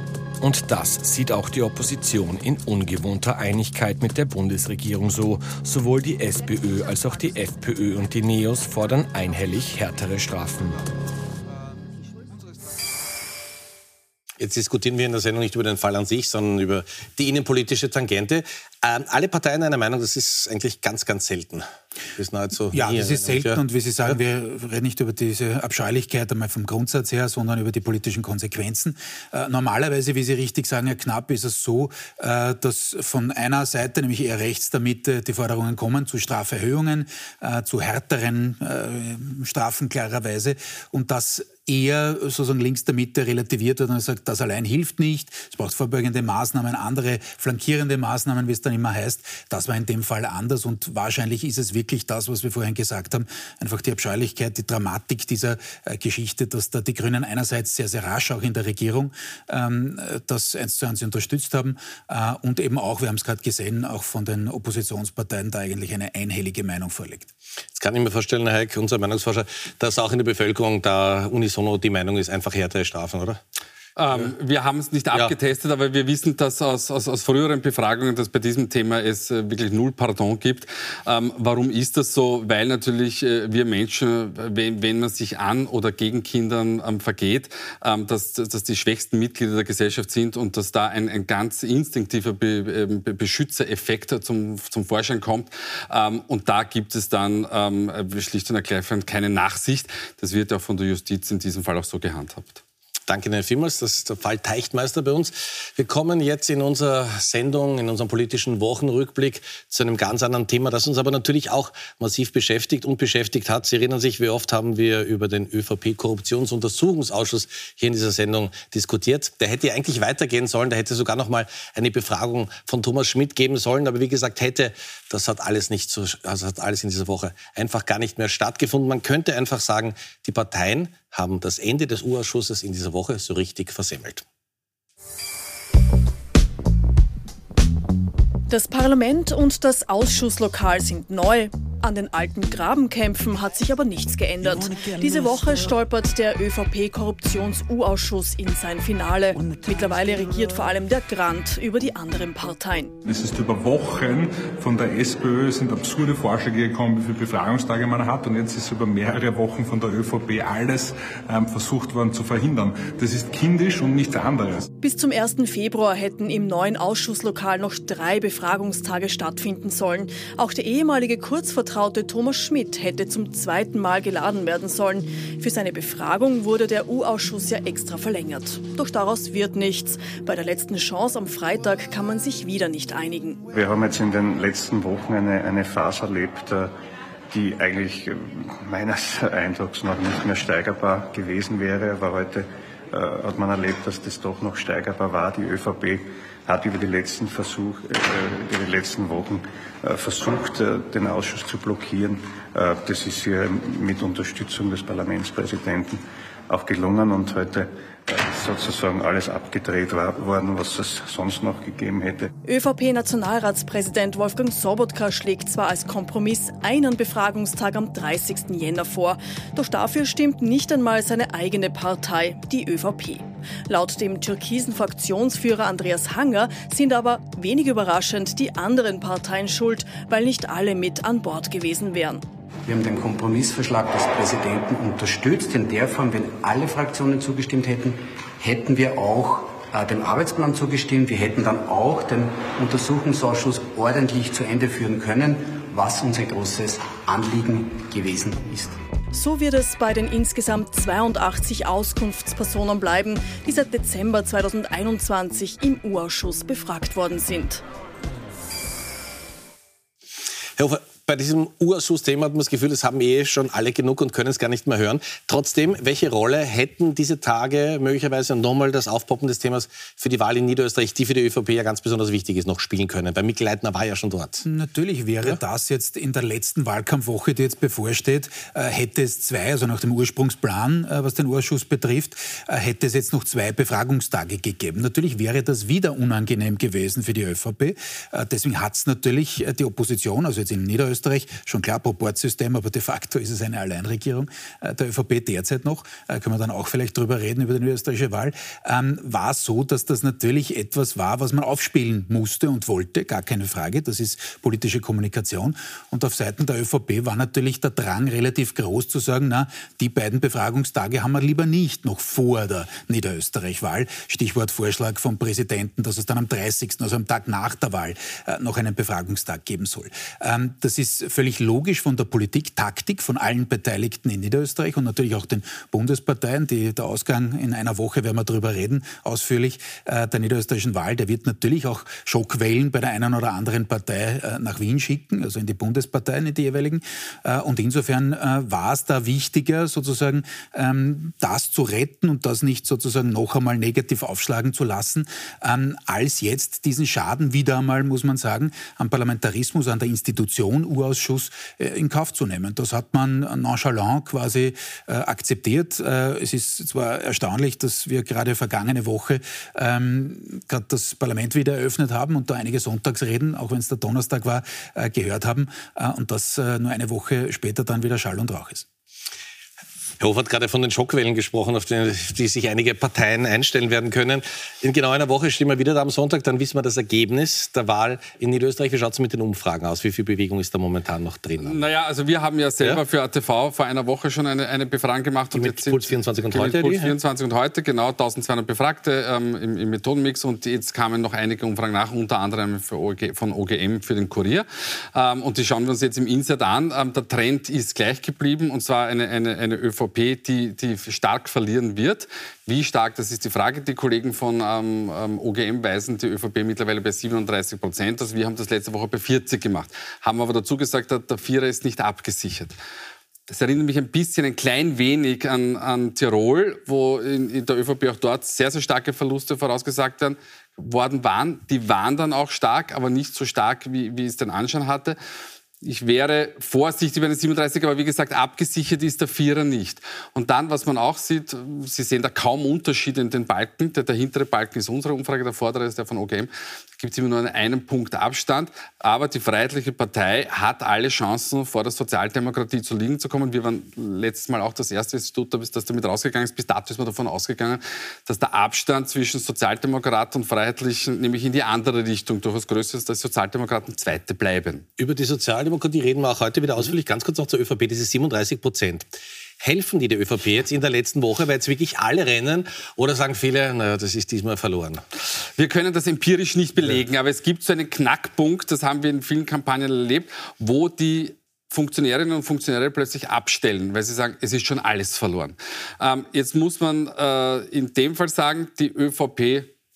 Und das sieht auch die Opposition in ungewohnter Einigkeit mit der Bundesregierung so. Sowohl die SPÖ als auch die FPÖ und die NEOS fordern einhellig härtere Strafen. Jetzt diskutieren wir in der Sendung nicht über den Fall an sich, sondern über die innenpolitische Tangente. Ähm, alle Parteien einer Meinung, das ist eigentlich ganz, ganz selten. Das nahezu ja, das ist selten ja. und wie Sie sagen, ja. wir reden nicht über diese Abscheulichkeit einmal vom Grundsatz her, sondern über die politischen Konsequenzen. Äh, normalerweise, wie Sie richtig sagen, Herr Knapp, ist es so, äh, dass von einer Seite, nämlich eher rechts der Mitte, die Forderungen kommen zu Straferhöhungen, äh, zu härteren äh, Strafen klarerweise und das eher sozusagen links der Mitte relativiert wird und sagt, das allein hilft nicht. Es braucht vorbeugende Maßnahmen, andere flankierende Maßnahmen, wie es dann immer heißt. Das war in dem Fall anders und wahrscheinlich ist es wirklich das, was wir vorhin gesagt haben, einfach die Abscheulichkeit, die Dramatik dieser äh, Geschichte, dass da die Grünen einerseits sehr, sehr rasch auch in der Regierung ähm, das eins zu eins unterstützt haben äh, und eben auch, wir haben es gerade gesehen, auch von den Oppositionsparteien da eigentlich eine einhellige Meinung vorliegt. Jetzt kann ich mir vorstellen, Herr Heik, unser Meinungsforscher, dass auch in der Bevölkerung da unisono die Meinung ist, einfach härtere Strafen, oder? Ähm, wir haben es nicht ja. abgetestet, aber wir wissen, dass aus, aus, aus, früheren Befragungen, dass bei diesem Thema es äh, wirklich null Pardon gibt. Ähm, warum ist das so? Weil natürlich äh, wir Menschen, wenn, wenn, man sich an oder gegen Kindern ähm, vergeht, ähm, dass, dass die schwächsten Mitglieder der Gesellschaft sind und dass da ein, ein ganz instinktiver Be, ähm, Be Beschützereffekt zum, zum Vorschein kommt. Ähm, und da gibt es dann schlicht und ergreifend keine Nachsicht. Das wird auch von der Justiz in diesem Fall auch so gehandhabt. Danke Ihnen vielmals. Das ist der Fall Teichtmeister bei uns. Wir kommen jetzt in unserer Sendung, in unserem politischen Wochenrückblick zu einem ganz anderen Thema, das uns aber natürlich auch massiv beschäftigt und beschäftigt hat. Sie erinnern sich, wie oft haben wir über den ÖVP-Korruptionsuntersuchungsausschuss hier in dieser Sendung diskutiert. Der hätte eigentlich weitergehen sollen. Da hätte sogar noch mal eine Befragung von Thomas Schmidt geben sollen. Aber wie gesagt, hätte, das hat alles nicht so, also hat alles in dieser Woche einfach gar nicht mehr stattgefunden. Man könnte einfach sagen, die Parteien haben das Ende des U-Ausschusses in dieser Woche so richtig versemmelt. Das Parlament und das Ausschusslokal sind neu. An den alten Grabenkämpfen hat sich aber nichts geändert. Diese Woche stolpert der ÖVP-Korruptions-U-Ausschuss in sein Finale. Mittlerweile regiert vor allem der Grant über die anderen Parteien. Es ist über Wochen von der SPÖ sind absurde Vorschläge gekommen, wie viele Befragungstage man hat. Und jetzt ist über mehrere Wochen von der ÖVP alles ähm, versucht worden zu verhindern. Das ist kindisch und nichts anderes. Bis zum 1. Februar hätten im neuen Ausschusslokal noch drei Befragungstage stattfinden sollen. Auch der ehemalige Kurzvertrag Vertraute Thomas Schmidt hätte zum zweiten Mal geladen werden sollen. Für seine Befragung wurde der U-Ausschuss ja extra verlängert. Doch daraus wird nichts. Bei der letzten Chance am Freitag kann man sich wieder nicht einigen. Wir haben jetzt in den letzten Wochen eine, eine Phase erlebt, äh, die eigentlich äh, meines Eindrucks noch nicht mehr steigerbar gewesen wäre. Aber heute äh, hat man erlebt, dass das doch noch steigerbar war. Die ÖVP hat über die letzten Versuch, äh, über die letzten Wochen äh, versucht, äh, den Ausschuss zu blockieren. Äh, das ist hier mit Unterstützung des Parlamentspräsidenten auch gelungen und heute sozusagen alles abgedreht worden, was es sonst noch gegeben hätte. ÖVP-Nationalratspräsident Wolfgang Sobotka schlägt zwar als Kompromiss einen Befragungstag am 30. Jänner vor, doch dafür stimmt nicht einmal seine eigene Partei, die ÖVP. Laut dem türkisen Fraktionsführer Andreas Hanger sind aber wenig überraschend die anderen Parteien schuld, weil nicht alle mit an Bord gewesen wären. Wir haben den Kompromissvorschlag des Präsidenten unterstützt. In der Form, wenn alle Fraktionen zugestimmt hätten, hätten wir auch äh, dem Arbeitsplan zugestimmt. Wir hätten dann auch den Untersuchungsausschuss ordentlich zu Ende führen können, was unser großes Anliegen gewesen ist. So wird es bei den insgesamt 82 Auskunftspersonen bleiben, die seit Dezember 2021 im U-Ausschuss befragt worden sind. Herr Hofer, bei diesem Urausschuss-Thema hat man das Gefühl, das haben eh schon alle genug und können es gar nicht mehr hören. Trotzdem, welche Rolle hätten diese Tage möglicherweise nochmal das Aufpoppen des Themas für die Wahl in Niederösterreich, die für die ÖVP ja ganz besonders wichtig ist, noch spielen können? Weil Mikl Leitner war ja schon dort. Natürlich wäre ja? das jetzt in der letzten Wahlkampfwoche, die jetzt bevorsteht, äh, hätte es zwei, also nach dem Ursprungsplan, äh, was den Ausschuss betrifft, äh, hätte es jetzt noch zwei Befragungstage gegeben. Natürlich wäre das wieder unangenehm gewesen für die ÖVP. Deswegen hat es natürlich die Opposition, also jetzt in Niederösterreich, Österreich. Schon klar, Proportsystem, aber de facto ist es eine Alleinregierung äh, der ÖVP derzeit noch. Äh, können wir dann auch vielleicht drüber reden, über die österreichische Wahl. Ähm, war so, dass das natürlich etwas war, was man aufspielen musste und wollte, gar keine Frage. Das ist politische Kommunikation. Und auf Seiten der ÖVP war natürlich der Drang relativ groß zu sagen, na, die beiden Befragungstage haben wir lieber nicht noch vor der Niederösterreich-Wahl. Stichwort Vorschlag vom Präsidenten, dass es dann am 30., also am Tag nach der Wahl, äh, noch einen Befragungstag geben soll. Ähm, das ist ist völlig logisch von der Politik, Taktik von allen Beteiligten in Niederösterreich und natürlich auch den Bundesparteien. Die, der Ausgang in einer Woche werden wir darüber reden, ausführlich, äh, der niederösterreichischen Wahl. Der wird natürlich auch Schockwellen bei der einen oder anderen Partei äh, nach Wien schicken, also in die Bundesparteien, in die jeweiligen. Äh, und insofern äh, war es da wichtiger, sozusagen ähm, das zu retten und das nicht sozusagen noch einmal negativ aufschlagen zu lassen, ähm, als jetzt diesen Schaden wieder einmal, muss man sagen, am Parlamentarismus, an der Institution EU-Ausschuss äh, in Kauf zu nehmen. Das hat man nonchalant quasi äh, akzeptiert. Äh, es ist zwar erstaunlich, dass wir gerade vergangene Woche ähm, gerade das Parlament wieder eröffnet haben und da einige Sonntagsreden, auch wenn es der Donnerstag war, gehört haben und das nur eine Woche später dann wieder Schall und Rauch ist. Herr Hof hat gerade von den Schockwellen gesprochen, auf die, die sich einige Parteien einstellen werden können. In genau einer Woche stehen wir wieder da am Sonntag, dann wissen wir das Ergebnis der Wahl in Niederösterreich. Wie schaut es mit den Umfragen aus? Wie viel Bewegung ist da momentan noch drin? Naja, also wir haben ja selber ja? für ATV vor einer Woche schon eine, eine Befragung gemacht. Die und mit Puls 24 und heute? Puls 24 und heute, genau, 1200 Befragte ähm, im, im, Methodenmix und jetzt kamen noch einige Umfragen nach, unter anderem OG, von OGM für den Kurier. Ähm, und die schauen wir uns jetzt im Insert an. Ähm, der Trend ist gleich geblieben und zwar eine, eine, eine ÖVP ÖVP, die, die stark verlieren wird. Wie stark, das ist die Frage. Die Kollegen von ähm, ähm OGM weisen die ÖVP mittlerweile bei 37 Prozent. Also wir haben das letzte Woche bei 40 gemacht. Haben aber dazu gesagt, der Vierer ist nicht abgesichert. Das erinnert mich ein bisschen, ein klein wenig an, an Tirol, wo in, in, der ÖVP auch dort sehr, sehr starke Verluste vorausgesagt werden, worden waren. Die waren dann auch stark, aber nicht so stark, wie, wie es den Anschein hatte. Ich wäre vorsichtig bei den 37, aber wie gesagt, abgesichert ist der Vierer nicht. Und dann, was man auch sieht, Sie sehen da kaum Unterschied in den Balken. Der, der hintere Balken ist unsere Umfrage, der vordere ist der von OGM. Da gibt es immer nur einen Punkt Abstand. Aber die Freiheitliche Partei hat alle Chancen, vor der Sozialdemokratie zu liegen zu kommen. Wir waren letztes Mal auch das erste Institut, das damit rausgegangen ist. Bis dato ist man davon ausgegangen, dass der Abstand zwischen Sozialdemokraten und Freiheitlichen nämlich in die andere Richtung durchaus größer ist, dass Sozialdemokraten Zweite bleiben. Über die Sozialdemokratie reden wir auch heute wieder ausführlich. Ganz kurz noch zur ÖVP, diese 37 Prozent. Helfen die der ÖVP jetzt in der letzten Woche, weil jetzt wirklich alle rennen? Oder sagen viele, naja, das ist diesmal verloren? Wir können das empirisch nicht belegen, ja. aber es gibt so einen Knackpunkt, das haben wir in vielen Kampagnen erlebt, wo die Funktionärinnen und Funktionäre plötzlich abstellen, weil sie sagen, es ist schon alles verloren. Ähm, jetzt muss man äh, in dem Fall sagen, die ÖVP